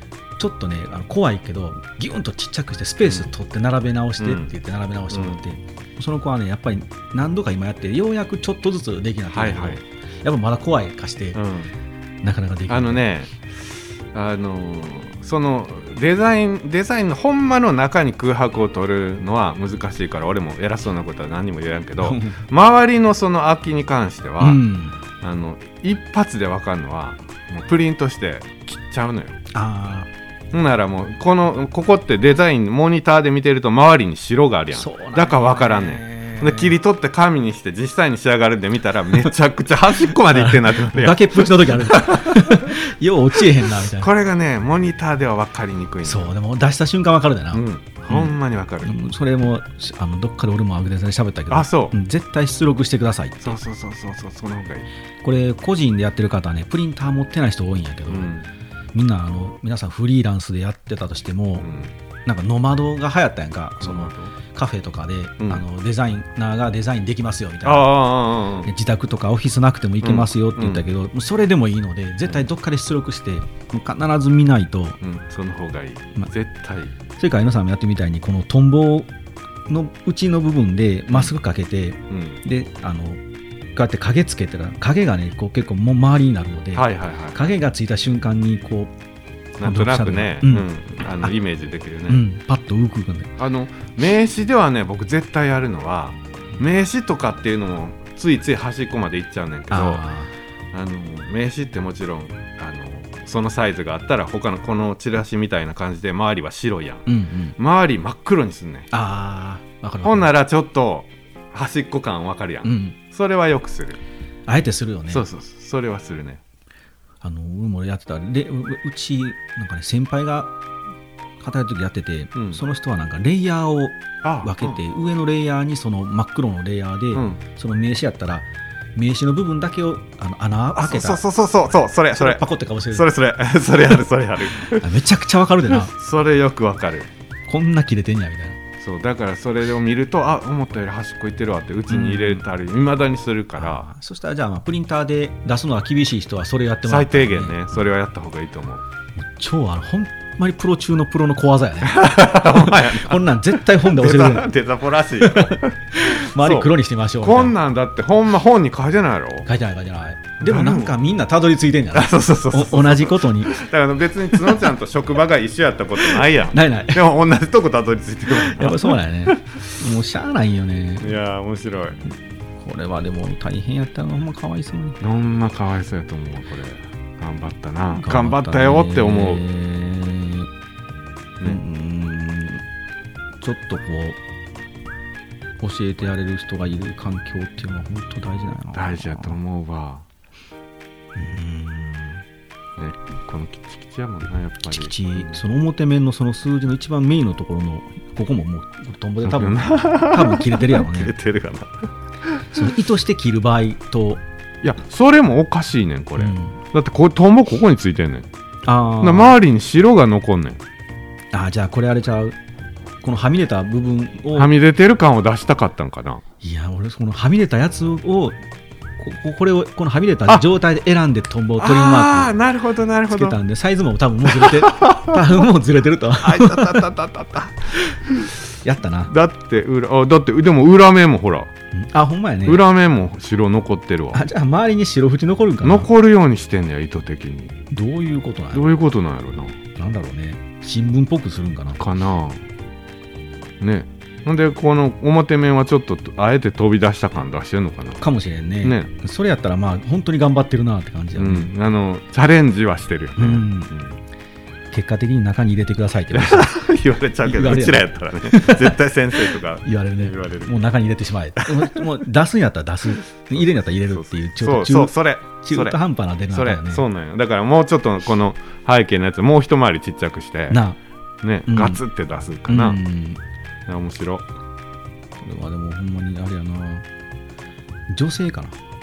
ちょっとねあの怖いけどギュンとちっちゃくしてスペース取って並べ直してって言って並べ直してもらって、その子はねやっぱり何度か今やってようやくちょっとずつできなってはるいけど、はいやっぱまだ怖い化して、うんなかなかできない。あのね、あのーそのデザインデザインのほんまの中に空白を取るのは難しいから俺も偉そうなことは何も言えんけど周りのその空きに関しては、うん、あの一発で分かるのはもうプリントして切っちゃうのよ。あほんならもうこのここってデザインモニターで見てると周りに白があるーやんそうなんだから分からんねん。ねで切り取って紙にして実際に仕上がるんで見たらめちゃくちゃ端っこまでいってんなってなるやん崖っぷちの時ある よう落ちえへんなみたいなこれがねモニターでは分かりにくいのよそうでも出した瞬間わかるだな、うん、ほんまにわかる、うんそれもしあのどっかで俺もアグデザで喋ったけどあそう、うん絶対出力してくださいってそうそうそうそうそうその方がいい、これ個人でやってる方はねプリンター持ってない人多いんやけど、うんみんなあの皆さんフリーランスでやってたとしても、うん、なんかノマドが流行ったやんかそのあカフェとかで、んあのデザイナーがデザインできますよみたいなあああで自宅とかオフィスなくても行けますよって言ったけど、もうそれでもいいので絶対どっかで出力してもう必ず見ないとうんその方がいい、ま絶対それから皆さんもやってみたいにこのトンボのうちの部分でまっすぐかけてうんであのこうやって影つけたら影がねこう結構もう周りになるので、はいはいは影がついた瞬間にこいなんとなくね、ううんんあのイメージできるう、ね、うん、パッと浮くんだよあの名刺ではね僕絶対やるのは名刺とかっていうのもついつい端っこまで行っちゃうねんけどああの名刺ってもちろんあのそのサイズがあったら他のこのチラシみたいな感じで周りは白やんーうんうん周り真っ黒にすんねんああわかるほんなら、らちょっと端っこ感わかるやん、うん、それはよくする、あえてするよねそうそうそうそれはするねあの俺もやってたでううちなんかね先輩が働いてる時やってて、うんその人はなんかレイヤーをあ分けて、上のレイヤーにその真っ黒のレイヤーで、うん、うんその名刺やったら名刺の部分だけをあの穴開けそたうそうそうそうそうそれそれパコってかぶせるそれそれ それあるそれあるあめちゃくちゃわかるで なそれよくわかるこんな切れてんやみたいなそうだからそれを見るとあ思ったより端っこいってるわってうちに入れたりいまだにするからあーそしたらじゃあまあプリンターで出すのは厳しい人はそれやってもらっ最たら低限ねそれはやった方がいいと 思う超あのほんまにプロ中のプロの小技やねほん まやこんなん絶対本で教デえてくれザるデザポら しいよ周り黒にしてみましょうみたいこんなんだってほんま本に書いてないやろ書いてない書いてないでもなんかみんなたどり着いてんじゃなあい そうそうそうそうお同じことにだから別に角ちゃんと職場が一緒やったことないやんないないでも同じとこたどり着いてくるもんなやっぱそうだよねもうしゃあないよねいやー面白いこれはでも大変やったのほんまかわいそうにほんまかわいそうやと思うわこれ頑張ったな頑張ったよって思う、ねえーうんちょっとこう教えてやれる人がいる環境っていうのは本当大事だよな大事やと思うわうんねこのキチキチやもんなやっぱりキチキチその表面のその数字の一番メインのところのここももうトンボで多分多分切れてるやろ う切れねてるかなその意図して切る場合といやそれもおかしいねんこれ、うんだってこれトンボここについてんねんだかあらー、周りに白が残んねんあーじゃあこれあれちゃうこのはみ出た部分をはみ出てる感を出したかったんかないや俺そのはみ出たやつをこここれをこのはみ出あた状態で選んでトンボをトリムマあーなるほどなるークほつけどたんでサイズも多分もうずれ て多分もうずれてるとあいたたたたたたやったなだって裏あだってでも裏面もほら、うんあほんまやね裏面も白残ってるわあじゃあ周りに白縁残るんかな残るようにしてんねや意図的にどういうことなんやどういうことなんやろななんだろうね新聞っぽくするんかなかなねほんでこの表面はちょっとあえて飛び出した感出してんのかなかもしれんねねそれやったらまあ本当に頑張ってるなって感じだうね、ん、あのチャレンジはしてるよね、うんうん 結果的に中に入れてくださいって言わ言われちゃうけ言どわうれるちらやったら ね絶対先生とか言われるね言われるもう中に入れてしまえ もうもう出すんやったら出す入れるんやったら入れるっていうちょそっとうそう中それそ中れ途半端な出なそれよねそうなんよだからもうちょっとこの背景のやつもう一回りちっちゃくしてなね、うんガツって出すあかな、うんあ面白これはでもほんまにあれやな女性か